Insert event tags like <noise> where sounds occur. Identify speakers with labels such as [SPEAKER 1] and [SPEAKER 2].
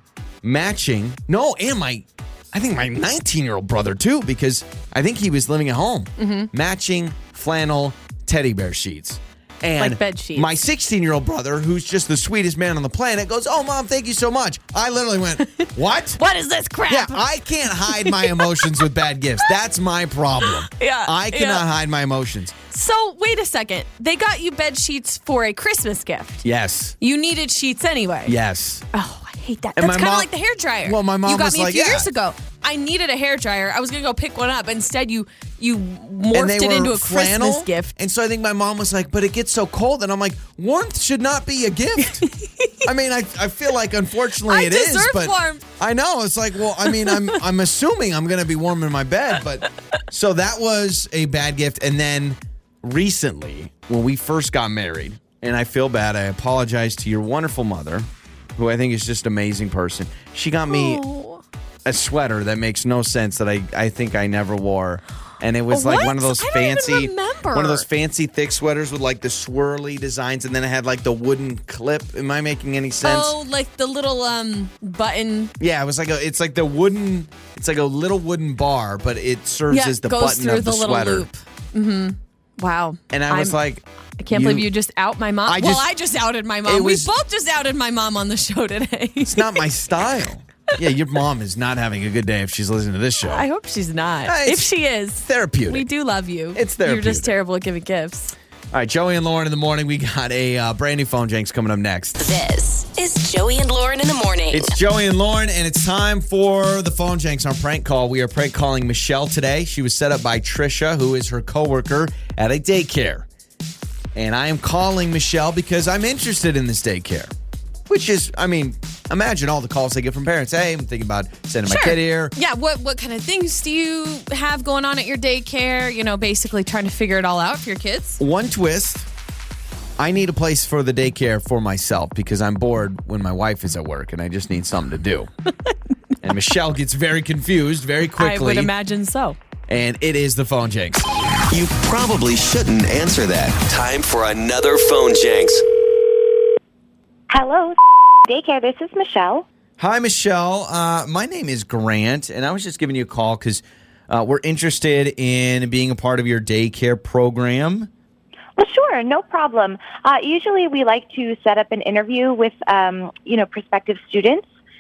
[SPEAKER 1] matching. No, and my I think my 19 year old brother too, because I think he was living at home.
[SPEAKER 2] Mm-hmm.
[SPEAKER 1] Matching flannel teddy bear sheets. And
[SPEAKER 2] Like bed sheets.
[SPEAKER 1] my 16 year old brother, who's just the sweetest man on the planet, goes, Oh, mom, thank you so much. I literally went,
[SPEAKER 2] <laughs>
[SPEAKER 1] What?
[SPEAKER 2] what is this crap?
[SPEAKER 1] Yeah, I can't hide my emotions with bad gifts. That's my problem.
[SPEAKER 2] <laughs> Yeah,
[SPEAKER 1] I cannot
[SPEAKER 2] yeah.
[SPEAKER 1] hide my emotions.
[SPEAKER 2] so wait a second. They got you bed sheets for a Christmas gift.
[SPEAKER 1] Yes.
[SPEAKER 2] You needed sheets anyway.
[SPEAKER 1] Yes.
[SPEAKER 2] Oh, I hate that.
[SPEAKER 1] And
[SPEAKER 2] That's
[SPEAKER 1] my
[SPEAKER 2] kind of
[SPEAKER 1] mom-
[SPEAKER 2] like the hair dryer.
[SPEAKER 1] Well, my mom
[SPEAKER 2] you got
[SPEAKER 1] was
[SPEAKER 2] me
[SPEAKER 1] like,
[SPEAKER 2] a few
[SPEAKER 1] yeah.
[SPEAKER 2] years ago. I needed a hair dryer. I was gonna go pick one up. Instead, you you
[SPEAKER 1] and
[SPEAKER 2] morphed
[SPEAKER 1] they
[SPEAKER 2] it
[SPEAKER 1] were
[SPEAKER 2] into a
[SPEAKER 1] flannel.
[SPEAKER 2] Christmas gift.
[SPEAKER 1] And so I think my mom was like, but it gets so cold. And I'm like, warmth should not be a
[SPEAKER 2] <laughs>
[SPEAKER 1] gift. I mean, I, I feel like unfortunately
[SPEAKER 2] I
[SPEAKER 1] it is,
[SPEAKER 2] deserve
[SPEAKER 1] but
[SPEAKER 2] warmth.
[SPEAKER 1] I know. It's like, well, I mean, I'm I'm assuming I'm gonna be warm in my bed, but so that was a bad gift. And then recently, when we first got married, and I feel bad, I apologize to your wonderful mother, who I think is just an amazing person. She got me
[SPEAKER 2] Oh.
[SPEAKER 1] a sweater that makes no sense that I, I think I never wore. And it was like
[SPEAKER 2] What?
[SPEAKER 1] one of those
[SPEAKER 2] I don't even
[SPEAKER 1] fancy
[SPEAKER 2] remember.
[SPEAKER 1] one of those fancy thick sweaters with like the swirly designs and then it had like the wooden clip. Am I making any sense?
[SPEAKER 2] Oh, like the little um button.
[SPEAKER 1] Yeah, it was like a it's like the wooden it's like a little wooden bar, but it serves
[SPEAKER 2] Yeah,
[SPEAKER 1] as the
[SPEAKER 2] goes
[SPEAKER 1] button
[SPEAKER 2] through
[SPEAKER 1] of the,
[SPEAKER 2] the little
[SPEAKER 1] sweater.
[SPEAKER 2] loop. Mm-hmm. Wow.
[SPEAKER 1] And I was
[SPEAKER 2] I'm-
[SPEAKER 1] like
[SPEAKER 2] I can't believe you just out my mom.
[SPEAKER 1] I
[SPEAKER 2] well,
[SPEAKER 1] just-
[SPEAKER 2] I just outed my
[SPEAKER 1] it
[SPEAKER 2] mom.
[SPEAKER 1] was-
[SPEAKER 2] we both just outed my mom on the show today. <laughs>
[SPEAKER 1] It's not my style. yeah, your mom is not having a good day if she's listening to this show.
[SPEAKER 2] I hope she's not.
[SPEAKER 1] Uh, it's
[SPEAKER 2] if she is,
[SPEAKER 1] therapeutic.
[SPEAKER 2] we do love you.
[SPEAKER 1] It's
[SPEAKER 2] You're
[SPEAKER 1] therapeutic.
[SPEAKER 2] just terrible at giving gifts.
[SPEAKER 1] All right, Joey and Lauren in the morning. We got a uh, brand new phone janks coming up next.
[SPEAKER 3] This is Joey and Lauren in the morning.
[SPEAKER 1] It's Joey and Lauren, and it's time for the phone janks on prank call. We are prank calling Michelle today. She was set up by Trisha, who is her coworker at a daycare. And I am calling Michelle because I'm interested in this daycare. Which is, I mean, imagine all the calls they get from parents. Hey, I'm thinking about sending my
[SPEAKER 2] Sure.
[SPEAKER 1] kid here.
[SPEAKER 2] Yeah, what what kind of things do you have going on at your daycare? You know, basically trying to figure it all out for your kids.
[SPEAKER 1] One twist. I need a place for the daycare for myself because I'm bored when my wife is at work and I just need something to
[SPEAKER 2] <laughs>
[SPEAKER 1] do. and Michelle gets very confused very quickly.
[SPEAKER 2] I would imagine so.
[SPEAKER 1] and it is the phone jinx.
[SPEAKER 4] You probably shouldn't answer that. Time for another phone jinx.
[SPEAKER 5] Hello, daycare. This is Michelle.
[SPEAKER 1] Hi, Michelle. Uh, my name is Grant, and I was just giving you a call because uh, we're interested in being a part of your daycare program.
[SPEAKER 5] Well, sure, no problem. Uh, usually, we like to set up an interview with, um, you know, prospective students